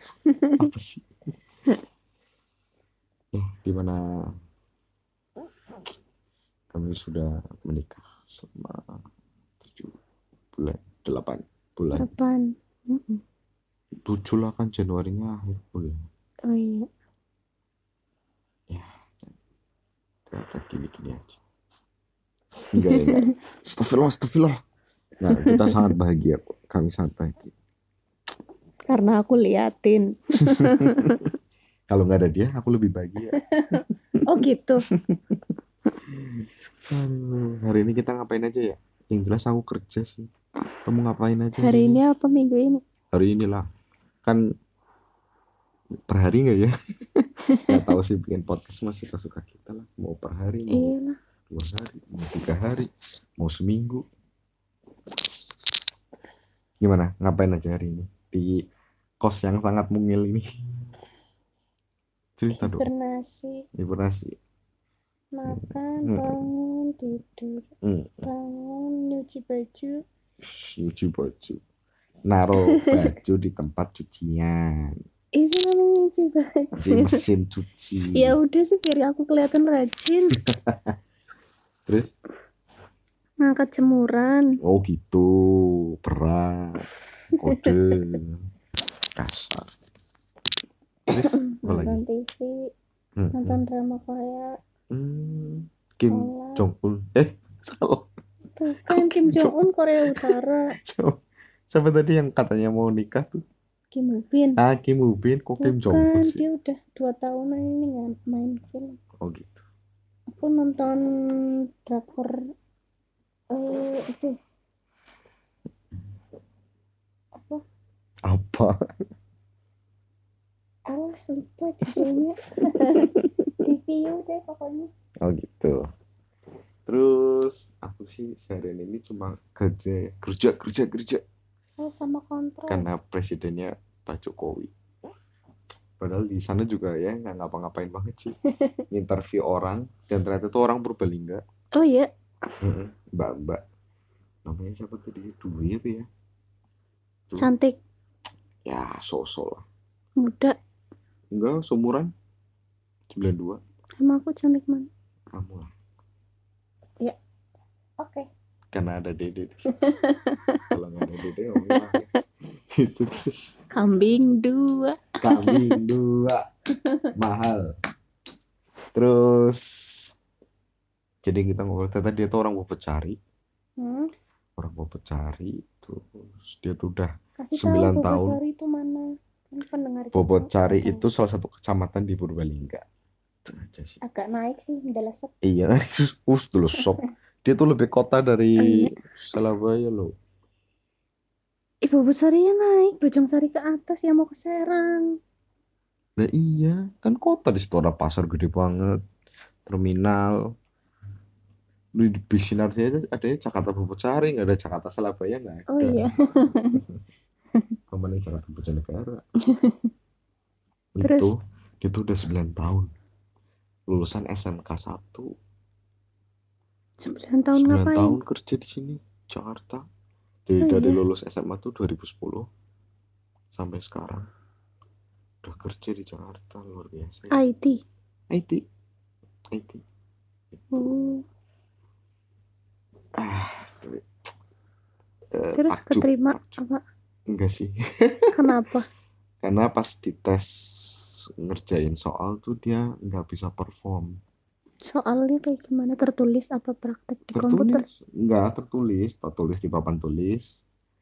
Apa sih? Eh, gimana? Kami sudah menikah selama 7 bulan, 8 bulan. Kapan? Mm-mm. 7 lah kan Januarinya akhir bulan. Oh iya, Ternyata gini-gini aja. Enggak, ya, enggak. Astagfirullah, astagfirullah. Nah, kita sangat bahagia kok. Kami sangat bahagia. karena aku liatin. Kalau nggak ada dia, aku lebih bahagia. Oh gitu. Aduh, hari ini kita ngapain aja ya? Yang jelas aku kerja sih. Kamu ngapain aja? Hari ini apa minggu ini? Hari inilah. Kan per hari nggak ya? Nggak tahu sih bikin podcast masih suka-suka kita lah. Mau per hari, mau Iya lah. dua hari, mau tiga hari, mau seminggu. Gimana? Ngapain aja hari ini? Di kos yang sangat mungil ini. Hmm. Cerita dong, Hibernasi, hibernasi. makan, Mm-mm. bangun, tidur, Hmm. bangun, nyuci baju. Cuci baju. Naruh baju di tempat cucian. Itu namanya nyuci Di baju. mesin cuci. Ya udah sih biar aku kelihatan rajin. Terus? Ngangkat jemuran. Oh gitu. Berat. Kode. Kasar. Terus? Apa lagi? Nonton TV, Hmm, nonton drama Korea. hmm. Kim sholat. Jong Un. Eh, salah. Bukan Kim Jong Un Korea Utara. Jong- Siapa tadi yang katanya mau nikah tuh? Kim Woo Bin. Ah, Kim Woo Bin. Kok Kim Jong Bukan, Un sih? dia udah dua tahunan ini nggak main film. Oh gitu. Aku nonton drakor eh itu apa? Apa? Alah lupa judulnya. Review deh pokoknya. Oh gitu. Terus aku sih seharian ini cuma kerja kerja kerja kerja Oh sama kontrol. karena presidennya Pak Jokowi. Padahal di sana juga ya nggak ngapa-ngapain banget sih. Interview orang dan ternyata tuh orang Purbalingga. Oh iya. Hmm. Mbak Mbak. Namanya siapa tadi? Dwi apa ya? Tuh. Cantik, Ya sosok lah. muda. Enggak seumuran 92 Sama aku cantik mana? kamu lah. Oke. Karena ada Dede. di situ. Kalau nggak ada Dede, Om Iwan ya. itu terus. Kambing dua. kambing dua mahal terus jadi kita ngobrol ternyata dia tuh orang bobot cari Hmm, orang bobot cari terus dia tuh udah kasih Sembilan tahu tahun. Bogor itu mana? Kan pendengar kita bobot cari tahu. itu salah satu kecamatan di Purbalingga itu aja sih agak naik sih udah lesep. iya us dulu sob dia tuh lebih kota dari Iya. Surabaya loh Ibu Busarinya naik, Bojong Sari ke atas yang mau ke Serang. nah iya kan kota di situ ada pasar gede banget terminal di di sinar aja adanya Jakarta Bobot Cari nggak ada Jakarta Surabaya nggak ada Oh iya. kemarin cara keputusan negara Terus? itu itu udah 9 tahun lulusan SMK 1 9 tahun 9 ngapain? tahun kerja di sini Jakarta jadi Oh, dari iya. lulus SMA tuh 2010 sampai sekarang udah kerja di Jakarta luar biasa ya. IT. IT IT Oh, ah tapi, eh, terus takjub. keterima takjub. apa? enggak sih Kenapa? karena pas dites ngerjain soal tuh dia nggak bisa perform Soalnya kayak gimana? Tertulis apa praktek di komputer? tertulis enggak tertulis tertulis di papan tulis